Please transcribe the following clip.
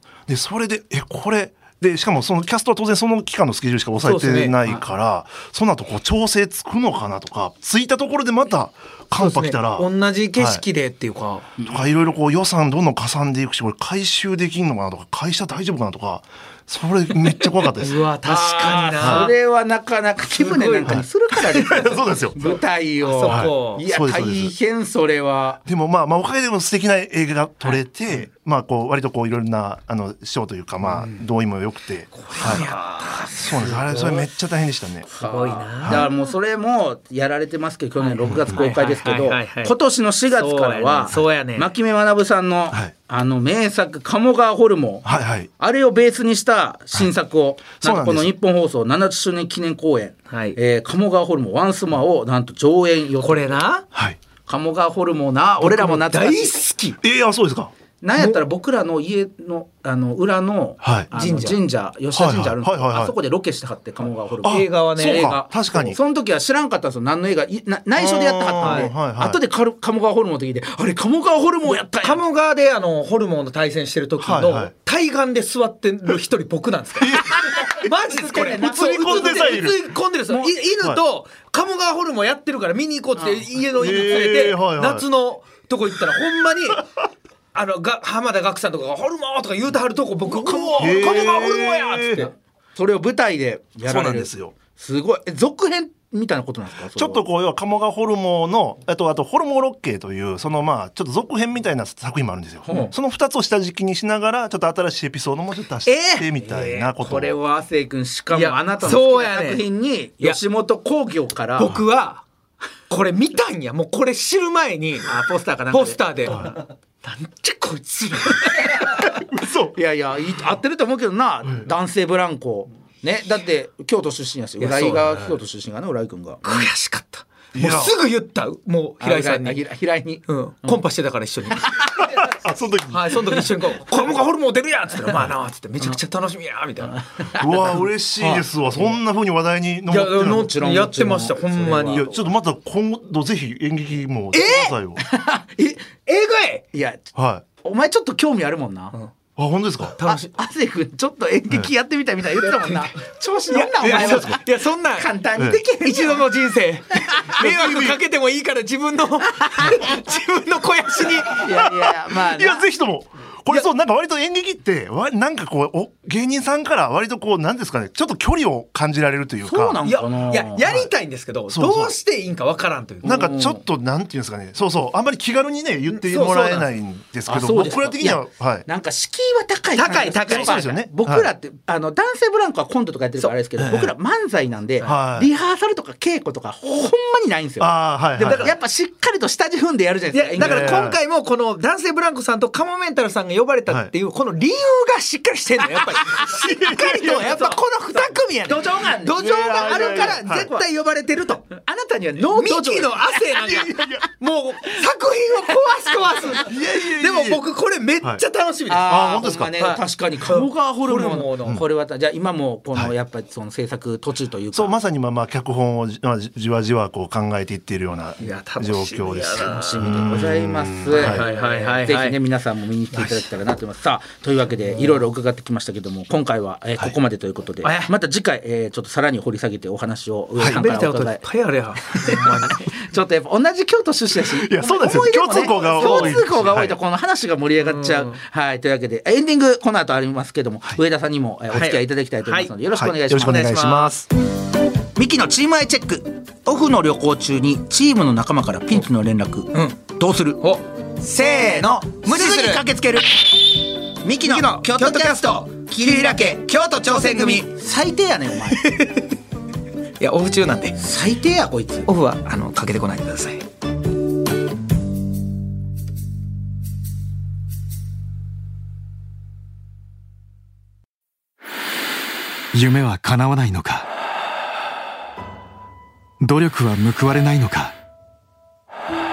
でそれでえこれでしかもそのキャストは当然その期間のスケジュールしか抑えそうですてねないからそ,、の後こう調整つくのかなとかついたところでまた寒波来たら、そうですね同じ景色でっていうか、とかいろいろこう予算どんどん加算でいくしこれ回収できんのかなとか会社大丈夫かなとかそれめっちゃ怖かったです。うわ確かにあなーそれはなかなか気分なんかにするから ですよそうですよ舞台をあそこいやそうですそうです大変それはでもまあまあおかげでも素敵な映画が撮れて、まあこう割とこういろんなあの賞というかまあ同意も良くて、はい、そうなんですあれそれめっちゃ大変でしたね。すごいなだからもうそれもやられてますけど去年6月公開ですけはいどはいはいはいはい今年の4月からはそうやねそうやね牧目学さんのはいあの名作「鴨川ホルモン」はいはいあれをベースにした新作を、そうななんんとでこすの日本放送70周年記念公演「はいえー鴨川ホルモンワンスマ」をなんと上演予定これなはい。鴨川ホルモンな俺らも懐大かしい好きえー、あそうですか。なんやったら僕らの家のあの裏の,、はいあの神神社社吉田神社あるんですけど、はいはいはいはいあそこでロケしてはって鴨川ホルモあン映画はねそう映か画確かにその時は知らんかったんですよ何の映画いな内緒でやってはったんで、あーはいはい後でかる鴨川ホルモンって聞いてあれ鴨川ホルモンやったんや鴨川であのホルモンの対戦してる時はいはのい対岸で座ってる一人僕なんですからマジですこれ映 映ってんねんな映ってんねんな映り込んでるんですよもうい犬と鴨川ホルモンやってるから見に行こうって家の犬連れへてーはいはい夏のとこ行ったらほん まにあのが浜田岳さんとかが「ホルモン!」とか言うてはるとこ僕「うおへーー鴨川ホルモンや!」っつって。それを舞台でやそられるうなんですよすごいえ続編みたいなことなんですかそちれはょっとこう要は鴨川ホルモンのあとあとホルモンロッケというそのまあちょっと続編みたいな作品もあるんですよ、ほうその2つを下敷きにしながらちょっと新しいエピソードもちょっと足してみたいなことを、これは亜生君しかいやもあなたの好きなそうやねん作品にや吉本興業から僕はこれ見たんやもうこれ知る前に あポスターかなんかポスターで「なんはちゃこいつら」 そういやいやいい合ってると思うけどな、男性ブランコねだって京都出身やしいや浦井がそう京都出身がね浦井君が悔しかったいもやうすぐ言ったもう平井さんあに、平井平井に、うん、コンパしてたから一緒にあその時にはいその時一緒にこう「 子供がホルモン出るやん!」っつったら「まあな」っつって「めちゃくちゃ楽しみや」みたい なうわ嬉しいですわそんな風に話題に上っいてやるののいちろんやってましたもちほろんんまにやちょっとまた今度ぜひ演劇もしてくださいよ、え映画へいやはいお前ちょっと興味あるもんな、あ本当ですかあ亜生君ちょっと演劇やってみたいみたいな言ってたもんな、調子乗んなお前いやはそいやそんなん簡単にできへんな一度の人生 迷惑かけてもいいから自分の 自分の肥やしにいやいやまあいやなぜひともこれそうなんか割と演劇ってわなんかこうお芸人さんから割とこうなんですかねちょっと距離を感じられるというかそうなんいやかないややりたいんですけどそうそうどうしていいんかわからんというなんかちょっとなんていうんですかねそうそうあんまり気軽にね言ってもらえないんですけあどそうですか僕ら的にはいやはいなんか敷居は高いな高い高いそうですよね僕らって、あの男性ブランコはコントとかやってるからあれですけど、そう僕ら漫才なんで、はいリハーサルとか稽古とかほんまにないんですよあーはいはいでもだからやっぱしっかりと下地踏んでやるじゃないいですかやだからいやいや今回もこの男性ブランコさんとカモメンタルさんが呼ばれたっていうこの理由がしっかりしてんのやっぱり しっかりとやっぱこの2組やね土壌があんねん土壌があるかいやいやいらや絶対呼ばれてるとあなたにはノーミドジョキの汗 なんかもう作品を壊す壊すいやいやいでやも僕これめっちゃ楽しみです、あ本当ですかほんまねはい確かに鴨川ホルモンホルモンのこれはじゃあ今もこのやっぱりその制作途中というかそうまさにまあまあ脚本をじ,、まあ、じじわじわこう考えていっているようないや状楽しみやな況です楽しみでございます。いはいはいはいぜひね皆さんも見に来ていただけたらなと思います。さあというわけでいろいろ伺ってきましたけども今回はえーここまでということで、はいまた次回えーちょっとさらに掘り下げてお話を上さん喋りからたいおことい伺っい。ぱいあるやんほんまに ちょっとやっぱ同じ京都出身だし、いやそうなんですよ思い出もね共通項が多い共通項が多いとはいこの話が盛り上がっちゃう。はいというわけでエンディングこの後ありますけども上田さんにもえーお付き合いいただきたいと思いますのでよろしくお願いします。はいよろしくお願いしますミキのチームアイチェックオフの旅行中にチームの仲間からピンチの連絡、どうするせーの無視する駆けつけるミキの京都キャスト桐平家京都挑戦組最低やねんお 前いやオフ中なんで最低やこいつオフはあのかけてこないでください夢は叶わないのか努力は報われないのか